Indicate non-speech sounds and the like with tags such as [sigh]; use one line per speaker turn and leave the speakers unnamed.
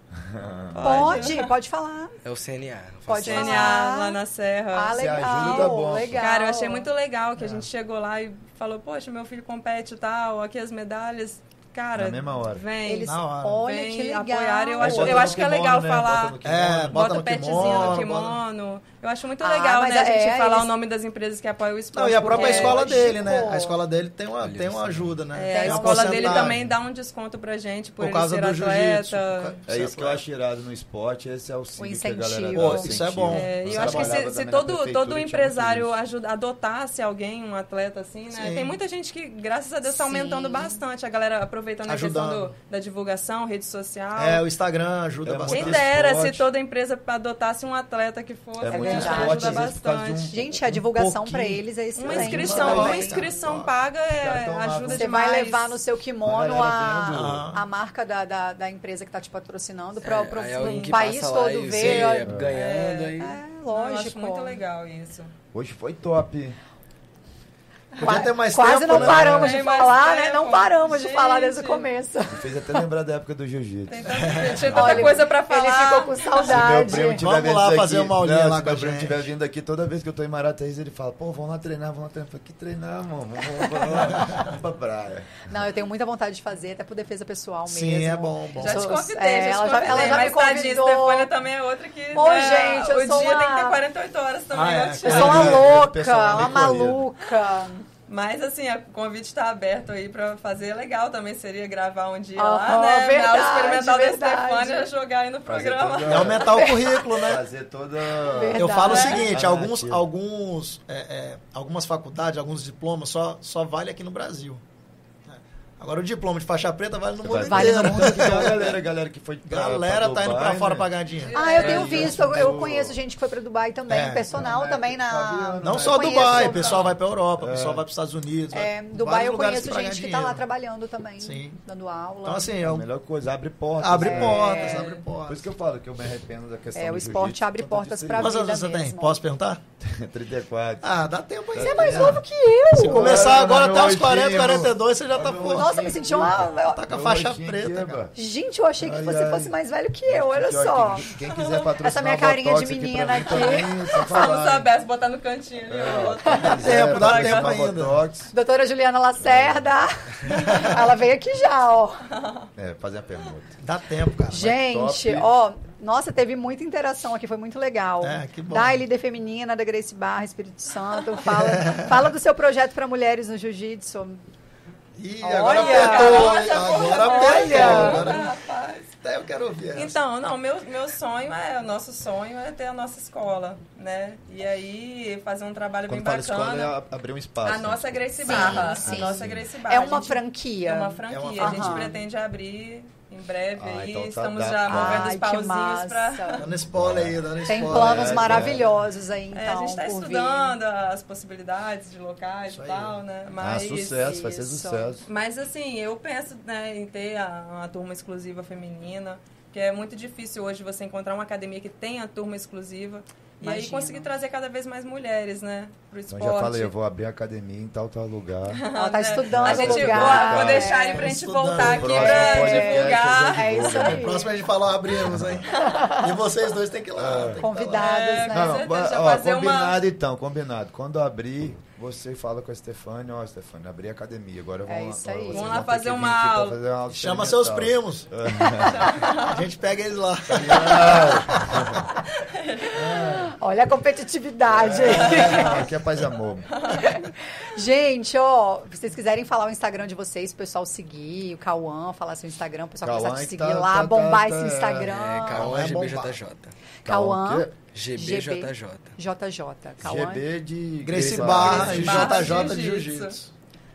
Pode, pode falar.
É o CNA. eu faço
Pode
CNA.
CNA lá na Serra.
Ah,
Se
legal.
ajuda, tá bom.
legal.
Cara, eu achei muito legal
É.
que a gente chegou lá e falou, poxa, meu filho compete e tal, aqui as medalhas. Cara,
Na mesma hora.
vem.
Eles,
Na hora. um
olha
vem
que legal.
apoiar. Eu
Aí
acho,
bota
eu
no
acho que é
kimono,
legal
né?
falar.
Bota no kimono.
É,
Bota,
no
o petzinho
kimono,
no
bota-
kimono. Eu acho muito
Ah,
legal,
mas
né? A
é,
gente
é,
falar
eles-
o nome das empresas que apoiam o esporte.
Não, e a própria
porque-
escola
Lógico.
dele, né? A escola dele tem uma, tem uma ajuda, né?
É,
Tem
a
uma
escola dele
porcentagem.
também dá um desconto pra gente por,
Por causa
ele ser
do jiu-jitsu.
atleta.
É isso que eu acho irado no esporte, esse é o ciclo que a galera
incentivo.
dá,
Pô,
isso é bom.
incentivo.
É, e eu
Eu
acho que se,
trabalhava
se
também na
todo,
prefeitura
todo
e tinha
empresário
muito isso.
ajuda, adotasse alguém, um atleta assim, né?
Sim.
Tem muita gente que, graças a Deus, está
Sim.
aumentando bastante. A galera aproveitando a
Ajudando.
questão do- da divulgação, rede social.
É, o Instagram ajuda
É muito
bastante.
Quem
do
dera se
esporte.
toda empresa adotasse um atleta que fosse,
É
né?
verdade.
muito esporte,
ajuda
às vezes, por causa de um-
bastante.
Gente, a divulgação
pouquinho.
pra eles é excelente.
Uma inscrição,
Excelente.
uma inscrição
Ó,
paga é,
caras tão lá,
ajuda
Você
demais.
vai levar no seu kimono
A galera
a,
vendo.
a marca da, da, da empresa que tá te patrocinando para
É, aí
o
alguém que
país
passa lá
todo
e é
ver.
você
olha.
Ganhando
É,
aí.
Não, eu acho
lógico.
muito legal isso.
Hoje foi top.
Podia ter mais
Quase
tempo,
não
né?
paramos
Tem
de
mais
falar, né?
tempo.
Não paramos de falar desde o
Gente.
começo.
Me fez até lembrar da época do jiu-jitsu. [laughs]
Tem tanta, tinha tanta
Olha,
coisa pra
Ele ficou
falar.
com
Se meu
saudade.
primo tiver
Vamos
vindo
lá
aqui-
fazer uma aulinha
Não,
lá
se
com a
meu primo
gente.
tiver vindo aqui, toda vez que eu tô em Marathaís, ele fala, pô, vamos lá treinar, vamos lá treinar. Eu falo, que treinar, mano? Vamos, vamos, vamos, lá, vamos pra praia.
Não, eu tenho muita vontade de fazer, até por defesa pessoal mesmo.
Sim, é bom, bom.
Já te
Pessoas-
convidei,
é,
já te
ela já-
convidei.
ela já me
mas tadinha,
convidou.
Stefania também é outra que.
Ô, gente, eu
o
sou
dia
uma-
tem que ter 48 horas também. né,
Ah, é,
não te-
Eu sou uma
É,
louca,
pessoal
uma
bem corrido.
maluca.
Mas assim, o convite está aberto aí pra fazer. é Legal também seria gravar um dia
Aham,
lá, né?
verdade,
o experimental da
verdade.
Stefania jogar aí no
Fazer
programa.
toda-
É aumentar o currículo, né?
Fazer toda...
Verdade.
Eu falo o
Né?
seguinte,
Ah,
alguns,
aqui.
alguns, é, é, algumas faculdades, alguns diplomas só, só vale aqui no Brasil. É. Agora o diploma de faixa preta vale no mundo
Vale
inteiro.
no mundo
Tem uma um galera, galera que foi pra,
Galera
pra
tá indo
Dubai,
pra fora
né?
pra ganhar dinheiro.
Ah, eu
É,
tenho
gente,
visto, eu, eu
do-
conheço gente que foi pra Dubai também,
É, né?
personal
é,
também na...
sabia,
Não
Eu
só
conheço-
Dubai, o pessoal vai pra Europa,
É.
o pessoal vai pros Estados Unidos. vai
É,
pra
Dubai
vários
eu
lugares
conheço
pra ganhar
gente que tá lá
dinheiro.
trabalhando também,
Sim.
dando aula.
Então assim,
É
é
a
um-
melhor coisa, abre portas.
abre
né?
portas, abre
Por
portas.
isso que eu falo que eu me arrependo da questão
É, o
do
esporte
jiu-jitsu,
abre
tanto
portas
de
é. pra
Quantas anos você
vida
tem?
mesmo.
Posso perguntar?
[laughs] 34.
Ah, dá tempo aí.
Você é mais novo que eu!
Se começar
Ah,
agora
meu
até os 40,
anjinho.
42, você já tá
meu
pô,
Nossa, me senti uma...
Tá com a
Meu
faixa
rostinho
preta,
aqui,
cara.
Eba.
Gente, eu achei que
Ai,
você
ai.
fosse mais velho que eu, olha
Aqui, ó,
só.
Quem, quem quiser patrocinar
Essa minha
o
carinha de
Botox aqui pra
menina
mim
aqui. [laughs]
também, só
[laughs] Vamos
falar, hein?
abertos, botar no cantinho ali. o outro.
Quem quiser
tempo, dá
patrocinar
tá
tempo
o
ainda.
Botox,
Doutora Juliana
[laughs]
Lacerda, ela veio aqui já, ó.
É, fazer a pergunta.
Dá tempo, cara.
Gente,
top.
ó, nossa, teve muita interação aqui, foi muito legal.
É, que bom.
Da LD Feminina, da Grace Barra, Espírito Santo, fala, fala do seu projeto para mulheres no jiu-jitsu.
Ih, agora
Olha!
apertou, hein?
Nossa,
Agora apertou.
olha!
É.
Agora
Rapaz.
até eu quero ouvir essa.
Então, não, meu, meu sonho é, o nosso sonho é ter a nossa escola, né? E aí fazer um trabalho
Quando
bem
fala
bacana.
escola, é a- abrir um espaço.
A nossa é Grace Barra. A
sim.
nossa Grace Barra.
É
Ah, A
uma
gente-
franquia.
É uma franquia.
É uma
A gente
franquia.
pretende abrir em breve
Ah,
aí.
então tá
Estamos
dado.
já movendo
Ai,
os
que
pauzinhos pra.
massa.
[laughs]
Dando spoiler aí, dando
Então, Tem
spoiler.
planos
é,
maravilhosos aí, então,
É, a gente está
por vir.
estudando as possibilidades de locais
Isso
e
aí.
tal, né?
Ah,
Mas,
sucesso, vai ser
isso.
sucesso.
mas assim, eu penso né, em ter a- uma turma exclusiva feminina, que é muito difícil hoje você encontrar uma academia que tenha turma exclusiva. E aí
Imagino.
conseguir trazer cada vez mais mulheres, né? Pro
Então
esporte.
já falei, eu vou abrir a academia em tal, tal lugar.
Ela tá
né?
estudando
A
o
gente
lugar.
vou, vou deixar aí pra gente
Estudando.
voltar aqui
No
pra
próximo podcast,
divulgar.
eu
É
divulgo.
isso aí.
No próximo a gente fala, abrimos, hein? E vocês dois têm que ir lá. tem que tá lá.
Convidados,
É,
né?
com
Não,
certeza,
ó,
fazer uma-
combinado então, combinado. Quando abrir, você fala com a Stefania, ó, Stefania, abri a academia, agora vamos
É isso aí.
vocês
Vamos
lá
vão ter
fazer
que vir
uma
aqui pra
aula.
fazer uma aula
Chama
experimental.
seus primos. [laughs] A gente pega eles lá.
Olha a competitividade.
Não, Aqui é paz e amor.
Gente, ó, se vocês quiserem falar o Instagram de vocês, o pessoal seguir, o Cauã, falar seu Instagram, o pessoal
Cauã
começar a te
que
seguir
tá-
lá,
tá- tá-
bombar
tá-
esse Instagram.
É, Cauã
é
GBJJ.
Cauã,
Cauã o quê?
GBJJ.
JJ. Cauã,
GB de
Grace
Tá
Barra e
Grace Barra
JJ de
Jiu-Jitsu.
Jiu-Jitsu.